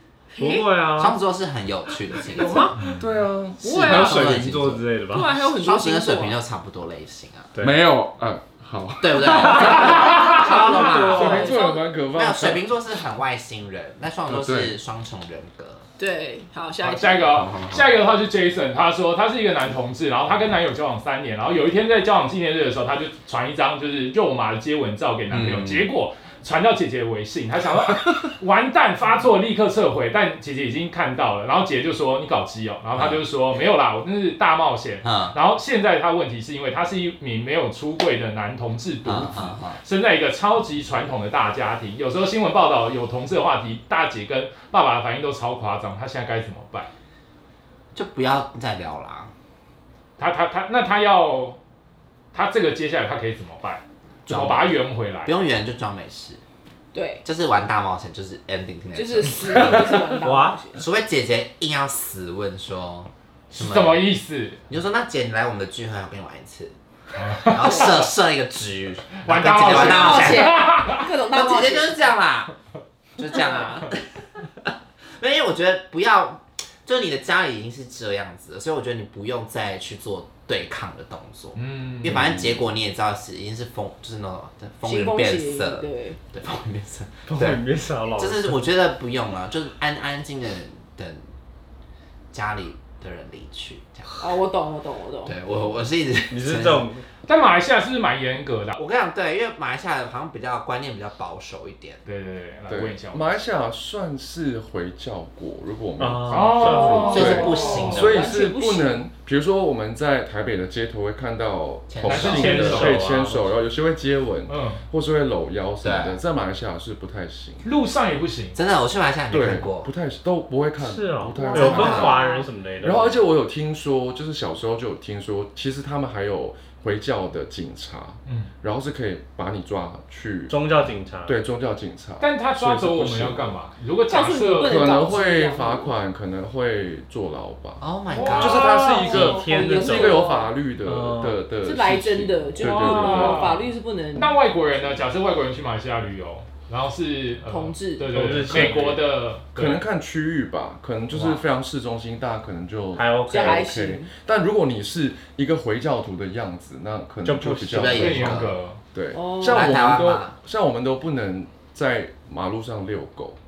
不会双啊，子座是很有趣的星有座，吗？对啊，不会哎还有啊，水瓶座之类的对吧？啊，还有很多双子星跟座水啊瓶就差不多类型啊，对呃没有，嗯，好，啊对不对？差不多嘛。水对瓶座也蛮可没有怕水的。瓶座是很外星人，那双子座哦是对双重人格。对，好，下好，一题。下一个好哦好，好下一个的话是 Jason，他说他是一个男同志，然后他跟男友交往三年，然后有一天在交往纪念日的时候，他就传一张就是肉麻的接吻照给男朋友，嗯结果传到姐姐微信，他想说完蛋发作，立刻撤回，但姐姐已经看到了，然后姐姐就说你搞基哦，然后他就说没有啦，我那是大冒险。嗯然后现在他问题是因为他是一名没有出柜的男同志独啊嗯子，嗯嗯，生在一个超级传统的大家庭，有时候新闻报道有同志的话题，大姐跟爸爸的反应都超夸张，他现在该怎么办？就不要再聊啦，他他他，那他要他这个接下来他可以怎么办？然后把它圆回来不。用圆就装没事，对，就是玩大冒险，就是 ending 听得懂就是死定就是完蛋。哇 除非姐姐硬要死问说什么，什么意思？你就说那姐你来我们的聚会，我跟你玩一次，然后设设一个局，玩然大后跟姐姐玩大冒冒险险，，各种大那冒姐姐就险。是这样啦，就这样啊。没有，因为我觉得不要，就你的家里已经是这样子了，所以我觉得你不用再去做对抗的动作，嗯因为反正结果你也知道是已经是风，就是那种风新云风变起云色，对，对，风云变色。对，里面傻老就师，是我觉得不用了，就是安安静的等家里的人离去这样。啊，我懂，我懂，我懂。对我，我是一直哦 你是这，种但马来西亚是不是蛮严格的啊、我跟你讲，对，因为马来西亚人好像比较观念比较保守一点，对对对，来问对一下，我。马来西亚算是回教国，如果我啊们哦，所以是不行的所以完是全不不行能，比如说我们在台北的街头会看到同性牵的手对啊牵手，然后有些会接吻，嗯，或是会搂腰什么对的，在马来西亚是不太行，路上也不行。真的，我去马来西亚没对看，过不，太都不会看，是哦，不太有会分看。华人什么类的。然后而且我有听说，就是小时候就有听说，其实他们还有回教的警察，嗯，然后是可以把你抓去，宗教警察，对宗教警察，但他抓走我们要干嘛？如果假告诉你不设能可能会罚款，可能会坐牢吧。 Oh 哦 my 哇 god！就是它是一个天这的哦是一个有法律的哦的的，是来真的，就对是对哦对法律是不能。那外国人呢？假设外国人去马来西亚旅游，然后是呃同志对同对志对，美国的可能看区域吧，可能就是非常市中心，大家可能就还就还 OK，啊行 OK。但如果你是一个回教徒的样子，那可就能不就比行较对更严格。对哦，像我来台湾们都吧像我们都不能在马路上遛狗，